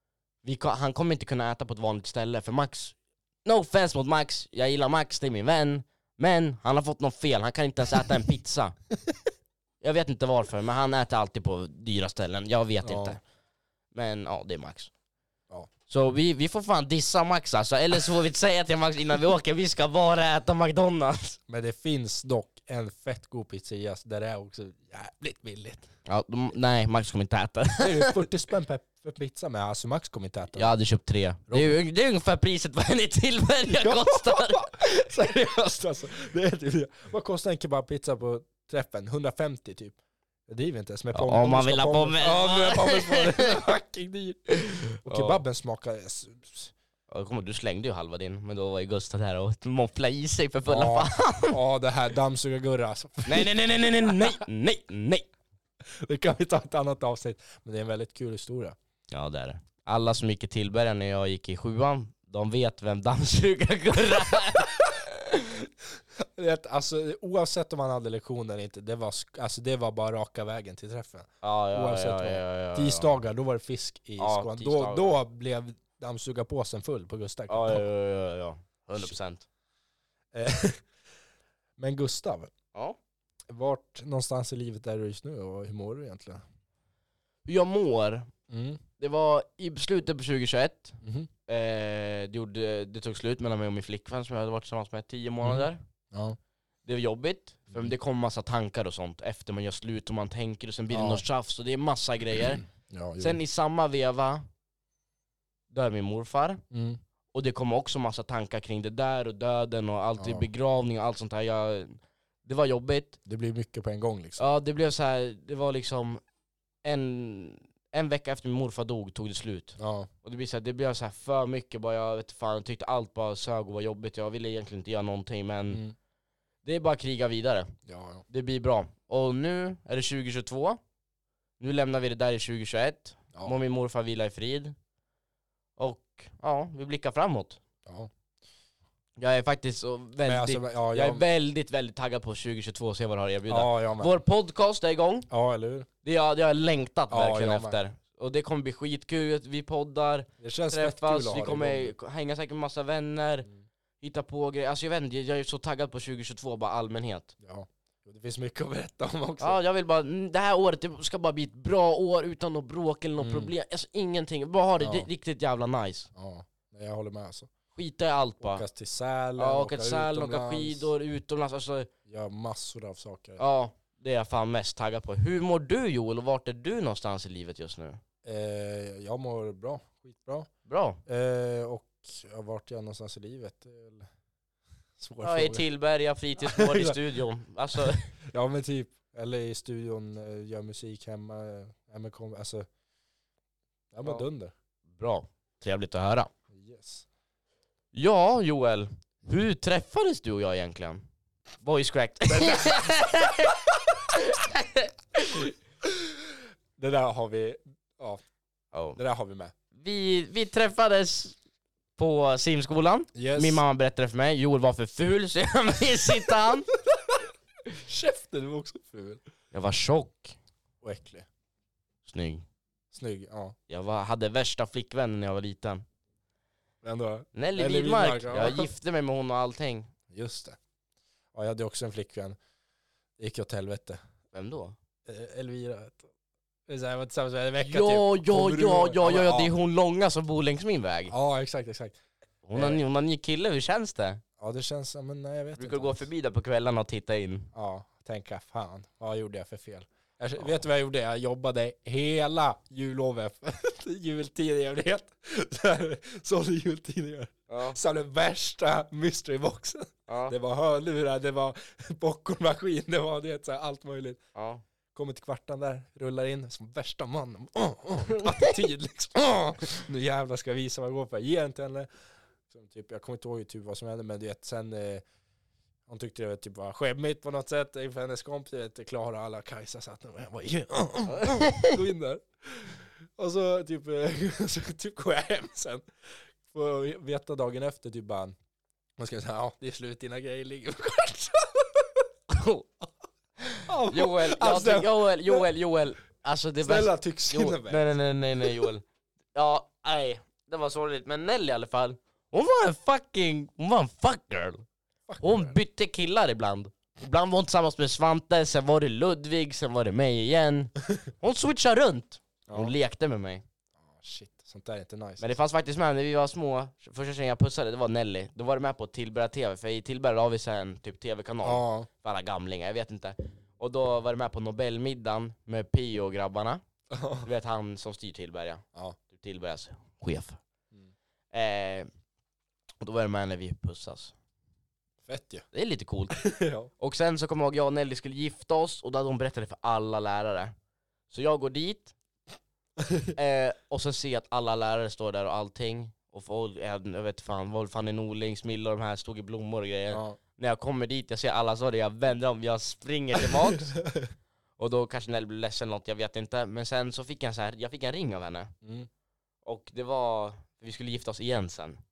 Vi, ko- han kommer inte kunna äta på ett vanligt ställe, för Max... No offense mot Max, jag gillar Max, det är min vän. Men han har fått något fel, han kan inte ens äta en pizza. Jag vet inte varför, men han äter alltid på dyra ställen. Jag vet Ja. inte. Men ja, det är Max. Ja. Så vi, vi får fan dissa Max alltså, eller så får vi säga till Max innan vi åker, vi ska bara äta McDonalds. Men det finns dock en fett god pizzeria där det är också jävligt billigt. Ja, de, nej, Max kommer inte äta. Det är ju 40 spänn per, för pizza med, alltså Max kommer inte äta Jag den. hade köpt tre. Det är, ju- det är ungefär priset vad en i Tillberga kostar. Seriöst alltså. Det är typ, det. vad kostar en kebabpizza på träffen? 150 typ. Det driver inte ens med Ja, pommes. om man ska vill ha pommes. Ja, om man vill ha pommes på det. Det är fucking dyrt. Och Ja. kebaben smakar... s- s- Ja, kom, ihåg, du slängde ju halva din, men då var ju Gustav där och mofflade i sig för fulla Ja, fan. ja, det här dammsugargurra alltså. Nej nej nej nej nej nej nej nej. Det kan vi ta ett annat avsnitt. Men det är en väldigt kul historia. Ja det är det. Alla som gick i Tillberga när jag gick i sjuan, de vet vem dammsugar-Gurra är. vet, alltså, oavsett om han hade lektion eller inte, det var, sk- alltså, det var bara raka vägen till träffen. Ja, ja, Oavsett ja, vad. ja, ja, ja. Tisdagar, då var det fisk i Ja, skålen. Då, tisdagar. då blev dammsugarpåsen full på Gustav. Ja, ja, ja, ja, ja. 100 procent. Eh, Men Gustav, Ja. vart någonstans i livet är du just nu och hur mår du egentligen? Hur jag mår. Mm. Det var i slutet på 2021. Mhm. Eh, det, gjorde, det tog slut mellan mig och min flickvän som jag hade varit tillsammans med i 10 månader. Ja. Det var jobbigt, för Mm. det kom massa tankar och sånt efter man gör slut och man tänker och sen blir det Ja. något tjafs och det är massa grejer. ja jo. Sen i samma veva dör min morfar. mm. Och det kom också massa tankar kring det där och döden och allt, Ja. begravning och allt sånt här. Jag, det var jobbigt. Det blir mycket på en gång liksom. Ja det blev så här. det var liksom en, en vecka efter min morfar dog tog det slut. Ja. Och det blev så här, det blev så här för mycket bara, jag vet fan, jag tyckte allt bara sög och var jobbigt. Jag ville egentligen inte göra någonting men Mm. det är bara att kriga vidare. Ja, ja. Det blir bra. Och nu är det 2022. Nu lämnar vi det där i 2021. Ja. Må min morfar vila i frid. Och ja, vi blickar framåt. ja. Jag är faktiskt så Men väldigt, alltså, ja, jag är väldigt, väldigt taggad på 2022 och se vad det har att erbjuda. ja, jag med. Vår podcast är igång. Ja, eller hur? Det har det har jag längtat Ja, verkligen jag med. efter. Och det kommer bli skitkul, vi poddar, Det känns fett kul att träffas, ha vi det igång. kommer hänga säkert med massa vänner, Mm. hitta på grejer. Alltså jag vet inte, jag är så taggad på 2022 bara allmänhet. Ja. Jo, Det finns mycket att berätta om också. Ja, jag vill bara, mm, det här året det ska bara bli ett bra år utan något bråk eller något Mm. problem. Alltså ingenting, bara ha det Ja. ri- riktigt jävla nice. Ja. Nej, jag håller med alltså. Skita i allt bara. Åka till Sälen, Ja, åka till Sälen, åka utomlands, skidor, utomlands, alltså Gör massor av saker. ja. Det är jag fan mest taggad på. Hur mår du Joel och vart är du någonstans i livet just nu? Eh, jag mår bra, skitbra. Bra. Eh, och ja, vart är jag någonstans i livet? Det är väl Svår Jag är i typ- fråga. Tillberga fritidsgård i studion. Alltså, Ja men typ, eller i studion, eh, gör musik hemma, eh, ja, men kom, alltså. Ja men Ja. dunder. Bra, trevligt att höra. Yes. Ja, Joel. Hur träffades du och jag egentligen? Voice cracked. Det där har vi, Ja. det där har vi med. vi, vi träffades på simskolan. Yes. Min mamma berättade för mig, Joel var för ful så jag misshittade han. Käften, du var också ful. Jag var tjock. Och äcklig. Snygg. Snygg, ja. Jag var, hade värsta flickvännen när jag var liten. Men Ändå. Nelly, Nelly Widmark. Widmark, ja. Jag gifte mig med hon och allting. Just det. Ja, jag hade också en flickvän. Det gick åt helvete. Vem då? Eh, Elvira vet du. Det är så här, Jag var tillsammans med henne en vecka typ. Ja, ja, Kommer du ja, ihåg? ja, Ja, ja, ja, ja. det är hon långa som bor längs min väg. Ja, exakt, exakt. Hon Eh. har, hon har ny kille, hur känns det? Ja, det känns, ja, men nej jag vet Brukar inte. gå förbi där på kvällarna och titta in. Ja, tänka fan, vad gjorde jag för fel? Jag, Vet du vad jag gjorde? Jag jobbade hela jullovet. jultidningar, du vet. Så här, Sålde jultidningar. Ja, Samlade värsta mysteryboxen. ja, Det var hörlurar, det var popcornmaskin, det var du vet, så här, allt möjligt. ja. Kommer till kvartan där, rullar in som värsta mannen. Åh, åh, attityd liksom. Åh, nu jävlar ska jag visa vad jag går för. Ge den till henne. Så, typ, jag kommer inte ihåg typ vad som hände men du vet sen eh, hon tyckte det var, typ, var skämmigt på något sätt inför hennes kompis. Du vet, Klara och alla Kajsa satt där och jag bara yeah, åh, åh, åh, gå in där. Och så typ, eh, så, typ går jag hem sen. Får veta dagen efter typ bara man ska säga ja det är slut dina grejer ligger på kvartan. Joel, jag Alltså- tycker- Joel, Joel, Joel. Alltså det bästa... Snälla tyck Joel, synd nej, nej, nej, nej, nej, Joel. Ja, nej. Det var sorgligt. Men Nelly i alla fall. Hon var en fucking... Hon var en fuck girl. Hon bytte killar ibland. Ibland var hon tillsammans med Svante, sen var det Ludvig, sen var det mig igen. Hon switchade runt. Hon Ja. lekte med mig. Ja, Shit, sånt där är inte nice. Men det fanns faktiskt med när vi var små, första tjejen jag pussade det var Nelly, då var det med på Tillberga TV, för i Tillberga har vi så här en typ TV-kanal ja. för alla gamlingar, jag vet inte. Och då var det med på Nobelmiddagen med Pio och grabbarna, du vet han som styr Tillberga, Ja. typ Tillbergas chef. Mm. Eh, och då var det med när vi pussas. Fett ju. Det är lite coolt. ja. Och sen så kommer jag ihåg, jag och Nelly skulle gifta oss och då hade hon berättat det för alla lärare. Så jag går dit, eh, och så ser jag att alla lärare står där och allting. Och folk, jag jag vet fan, Wolf, Fanny Norling, Smilla och de här stod i blommor och grejer. Ja. När jag kommer dit, jag ser alla så där, jag vänder om, jag springer tillbaks. och då kanske Nelly blev ledsen eller något, jag vet inte. Men sen så fick jag, så här, jag fick en ring av henne. Mm. Och det var, vi skulle gifta oss igen sen.